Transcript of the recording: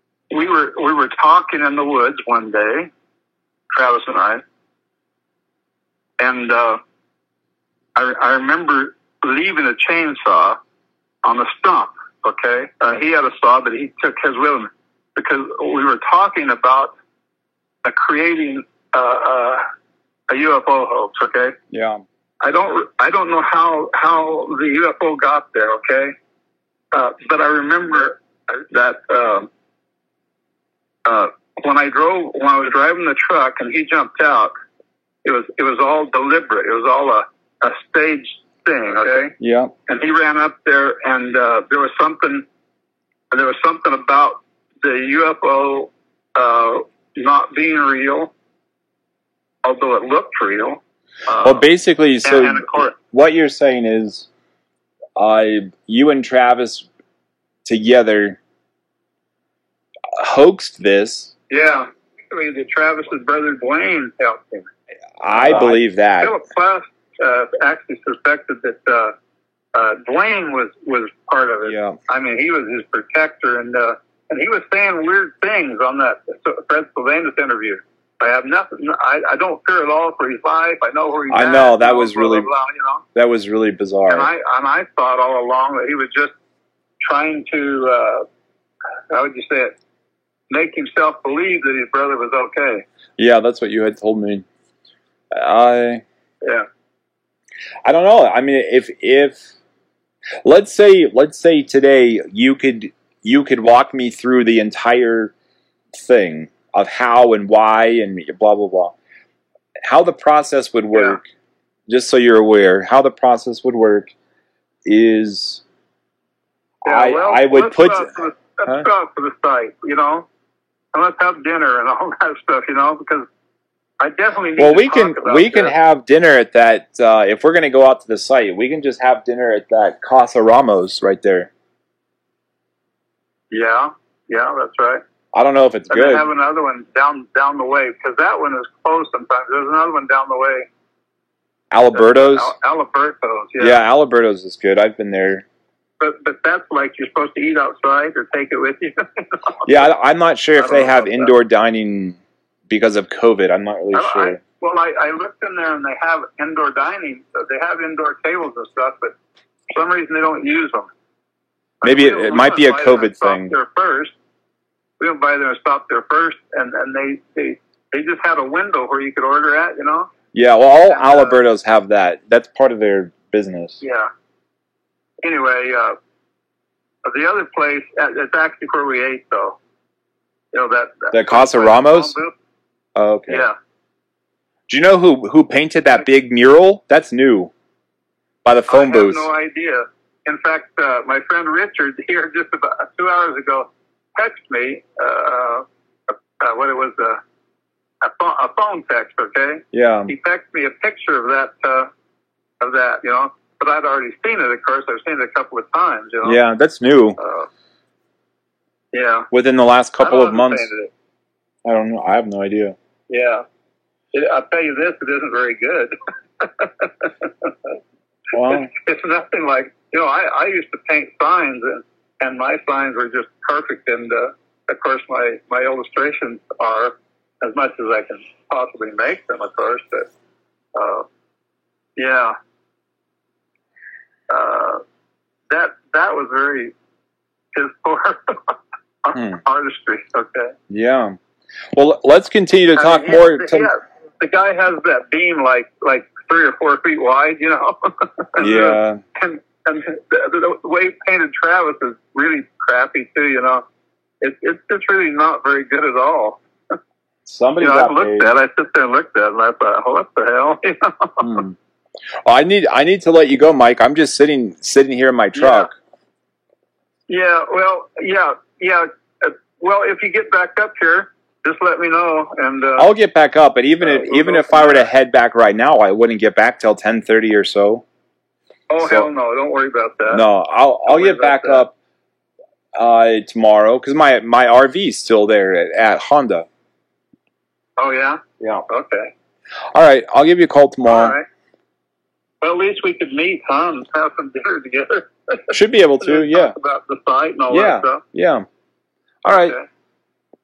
we were we were talking in the woods one day, Travis and I, and uh, I, I remember leaving a chainsaw on the stump. Okay, uh, he had a saw, but he took his with him because we were talking about uh, creating uh, uh, a UFO hoax. Okay, Yeah. I don't I don't know how how the UFO got there. Okay, uh, but I remember that um uh, when I drove when I was driving the truck and he jumped out, it was it was all deliberate. It was all a a staged thing. Okay, Yeah. and he ran up there and uh, there was something there was something about the UFO uh, not being real, although it looked real. Uh, Well, basically, so and, and of course, what you're saying is, I, you and Travis together hoaxed this. yeah. I mean, the Travis's brother Dwayne helped him. I Uh, believe that. Philip Plath uh, actually suspected that uh, uh, Dwayne was was part of it. Yeah. I mean, he was his protector, and uh, and he was saying weird things on that Fred Sylvanus interview. I have nothing. I, I don't fear at all for his life. I know where he's I at, know, that blah, was blah, really- blah, blah, you know. That was really And I bizarre. and I thought all along that he was just trying to uh, how would you say it make himself believe that his brother was okay. Yeah, that's what you had told me. I, Yeah, I don't know. I mean, if if let's say let's say today you could you could walk me through the entire thing of how and why and blah blah blah, how the process would work. Just so you're aware, how the process would work is yeah. I well, I would let's put go out to the, Huh? let's go out to the site, you know, and let's have dinner and all that stuff, you know, because I definitely need well to we talk can about we can this. have dinner at that uh, if we're gonna go out to the site we can just have dinner at that Casa Ramos right there. yeah yeah that's right. I don't know if it's And then good. have another one down down the way because that one is closed sometimes. There's another one down the way, Alberto's. Al- Alberto's. Yeah. Alberto's is good. I've been there. but but that's like you're supposed to eat outside or take it with you. Yeah, I, am not sure I if don't they know have about indoor dining because of COVID. I'm not I really don't- sure. I- well, I, I looked in there and they have indoor dining. So they have indoor tables and stuff, but for some reason they don't use them. Maybe We it- went- it we might went be a by there and COVID stopped thing. There first, we went by there and stopped there first, and and they they they just had a window where you could order at. You know, Yeah, well, all Uh, Albertos have that. That's part of their business. yeah. Anyway, uh, the other place uh, it's actually where we ate though. You know that that, The Casa Ramos. Oh, okay. Yeah. Do you know who who painted that big mural? That's new. By the phone I have booth. no idea. In fact, uh, my friend Richard here just about two hours ago texted me uh, uh, what it was uh, a, phone, a phone text. Okay, yeah. he texted me a picture of that uh, of that, you know. But I'd already seen it. Of course, I've seen it a couple of times. You know. Yeah, that's new. Uh, yeah. Within the last couple I of months. understand it. I don't know. I have no idea. Yeah. It, I'll tell you this: it isn't very good. Well, It's, it's nothing like you know. I, I used to paint signs, and, and my signs were just perfect. And uh, of course, my my illustrations are as much as I can possibly make them. Of course, but uh, yeah, uh, that that was very his poor Hmm. artistry. Okay. yeah. Well, let's continue to I talk mean, he- more. the- To, yeah, the guy has that beam like like three or four feet wide, you know. And, uh, yeah. and and the, the way he painted Travis is really crappy too. You know, it, it's it's really not very good at all. Somebody you know, got I looked paid. at, it, I sit there and looked at, it, and I thought, oh, what the hell? You know? Hmm. Well, I need I need to let you go, Mike. I'm just sitting sitting here in my truck. Yeah, well, yeah, yeah. Uh, Well, if you get back up here, just let me know. And uh, I'll get back up, but even Uh, if we'll even go if from I were to there. head back right now, I wouldn't get back till ten thirty or so. oh so- hell no, don't worry about that. No, I'll I'll worry get about back that. up uh, tomorrow because my my RV's still there at, at Honda. Oh yeah, Yeah. okay, All right, I'll give you a call all tomorrow. right. Well, at least we could meet, huh, and have some dinner together. Should be able to. Talk Yeah. About the site and all Yeah. that stuff. Yeah. All right. Okay.